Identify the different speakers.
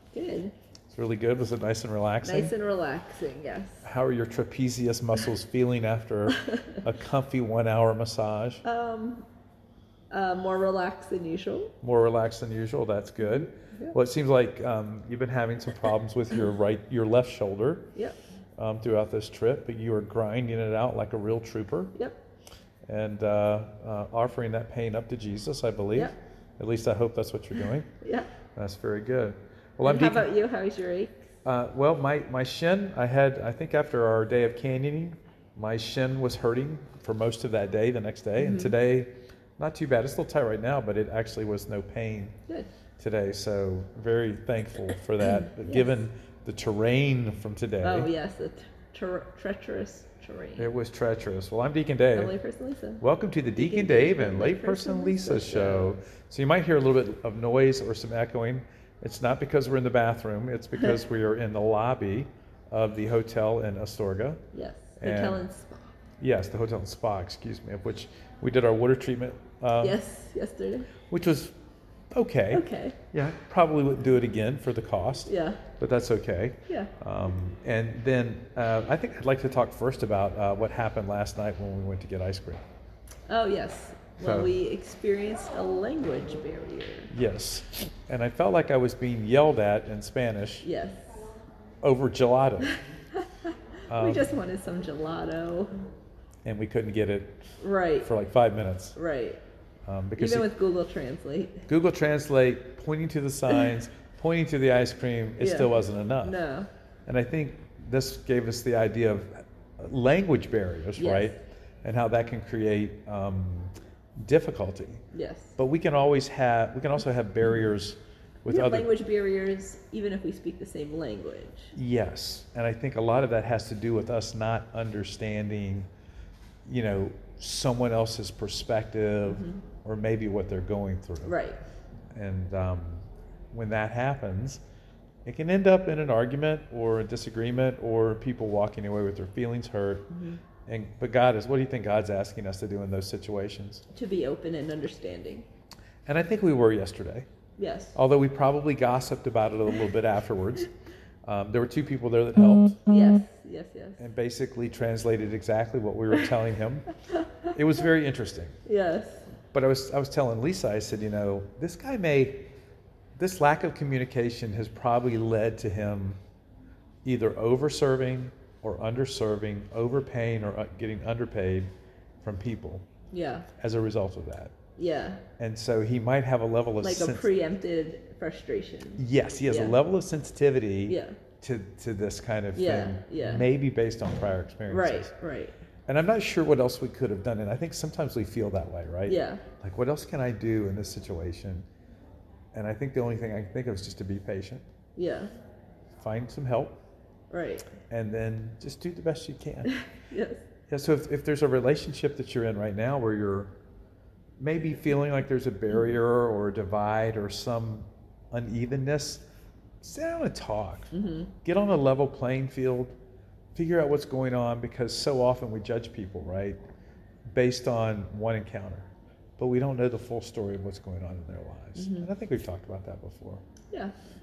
Speaker 1: Good.
Speaker 2: It's really good. Was it nice and relaxing?
Speaker 1: Nice and relaxing, yes.
Speaker 2: how are your trapezius muscles feeling after a comfy one-hour massage?
Speaker 1: Um, uh, more relaxed than usual.
Speaker 2: More relaxed than usual. That's good. Well, it seems like um, you've been having some problems with your right, your left shoulder
Speaker 1: Yep,
Speaker 2: um, throughout this trip, but you are grinding it out like a real trooper
Speaker 1: yep.
Speaker 2: and uh, uh, offering that pain up to Jesus. I believe.
Speaker 1: Yeah.
Speaker 2: At least I hope that's what you're doing.
Speaker 1: Yeah.
Speaker 2: That's very good. Well, I'm
Speaker 1: how
Speaker 2: Deacon-
Speaker 1: about you? How's your ache?
Speaker 2: Uh, well, my, my shin, I had, I think after our day of canyoning, my shin was hurting for most of that day, the next day. And today, not too bad. It's still tight right now, but it actually was no pain
Speaker 1: Good.
Speaker 2: today. So, very thankful for that, But given the terrain from today.
Speaker 1: Oh, yes, the tre- treacherous terrain.
Speaker 2: It was treacherous. Well, I'm Deacon Dave.
Speaker 1: Only person Lisa.
Speaker 2: Welcome to the Deacon
Speaker 1: Deacon
Speaker 2: Dave
Speaker 1: Dave
Speaker 2: and
Speaker 1: and
Speaker 2: Layperson
Speaker 1: Layperson
Speaker 2: Lisa
Speaker 1: Lisa
Speaker 2: show. So you might hear a little bit of noise or some echoing. It's not because we're in the bathroom, it's because we are in the lobby of the hotel in Astorga.
Speaker 1: Yes,
Speaker 2: And-
Speaker 1: hotel and spa.
Speaker 2: Yes, the hotel and spa, excuse me, of which we did our water treatment, um,
Speaker 1: yes, yesterday.
Speaker 2: which was okay.
Speaker 1: Okay.
Speaker 2: Yeah, probably wouldn't do it again for the cost,
Speaker 1: Yeah,
Speaker 2: but that's okay.
Speaker 1: yeah.
Speaker 2: Um, and then uh, I think I'd like to talk first about uh, what happened last night when we went to get ice cream.
Speaker 1: Oh, yes.
Speaker 2: So-
Speaker 1: Well, we experienced a language barrier.
Speaker 2: Yes. And I felt like I was being yelled at in Spanish
Speaker 1: Yes.
Speaker 2: over gelato, Um,
Speaker 1: we just wanted some gelato.
Speaker 2: and we couldn't get it
Speaker 1: Right,
Speaker 2: for like five minutes
Speaker 1: right.
Speaker 2: um, because
Speaker 1: Even
Speaker 2: it-
Speaker 1: with Google Translate.
Speaker 2: Google Translate pointing to the signs, pointing to the ice cream, it
Speaker 1: Yeah.
Speaker 2: still wasn't enough.
Speaker 1: No.
Speaker 2: And I think this gave us the idea of language barriers,
Speaker 1: Yes.
Speaker 2: right? And how that can create um, difficulty.
Speaker 1: Yes.
Speaker 2: But we can always have, we can also have barriers with
Speaker 1: we have
Speaker 2: other
Speaker 1: language barriers even if we speak the same language.
Speaker 2: Yes, and I think a lot of that has to do with us not understanding, you know, someone else's perspective or maybe what they're going through.
Speaker 1: Right.
Speaker 2: And um, when that happens, it can end up in an argument or a disagreement or people walking away with their feelings hurt. And but God is, what do you think God's asking us to do in those situations?
Speaker 1: To be open and understanding.
Speaker 2: And I think we were yesterday.
Speaker 1: Yes.
Speaker 2: Although we probably gossiped about it a little bit afterwards. Um, there were two people there that helped.
Speaker 1: Yes. Yes. Yes.
Speaker 2: and basically translated exactly what we were telling him. it was very interesting.
Speaker 1: Yes.
Speaker 2: But I was I was telling Lisa, I said, you know, this guy may this lack of communication has probably led to him either over-serving or underserving, overpaying or uh, getting underpaid from people
Speaker 1: Yeah.
Speaker 2: as a result of that.
Speaker 1: Yeah.
Speaker 2: And so he might have a level of
Speaker 1: Like a
Speaker 2: sens-
Speaker 1: preempted frustration.
Speaker 2: yes, he has a
Speaker 1: Yeah.
Speaker 2: level of sensitivity
Speaker 1: Yeah.
Speaker 2: to to this kind of
Speaker 1: Yeah,
Speaker 2: thing,
Speaker 1: yeah.
Speaker 2: maybe based on prior experiences.
Speaker 1: Right. Right.
Speaker 2: And I'm not sure what else we could have done. And I think sometimes we feel that way, right?
Speaker 1: Yeah.
Speaker 2: Like, what else can I do in this situation? And I think the only thing I can think of is just to be patient,
Speaker 1: Yeah.
Speaker 2: find some help,
Speaker 1: Right.
Speaker 2: and then just do the best you can.
Speaker 1: Yes.
Speaker 2: yeah, so if, if there's a relationship that you're in right now where you're maybe feeling like there's a barrier or a divide or some unevenness, sit down and talk. Get on a level playing field. Figure out what's going on because so often we judge people, right, based on one encounter, but we don't know the full story of what's going on in their lives. And I think we've talked about that before.
Speaker 1: Yeah.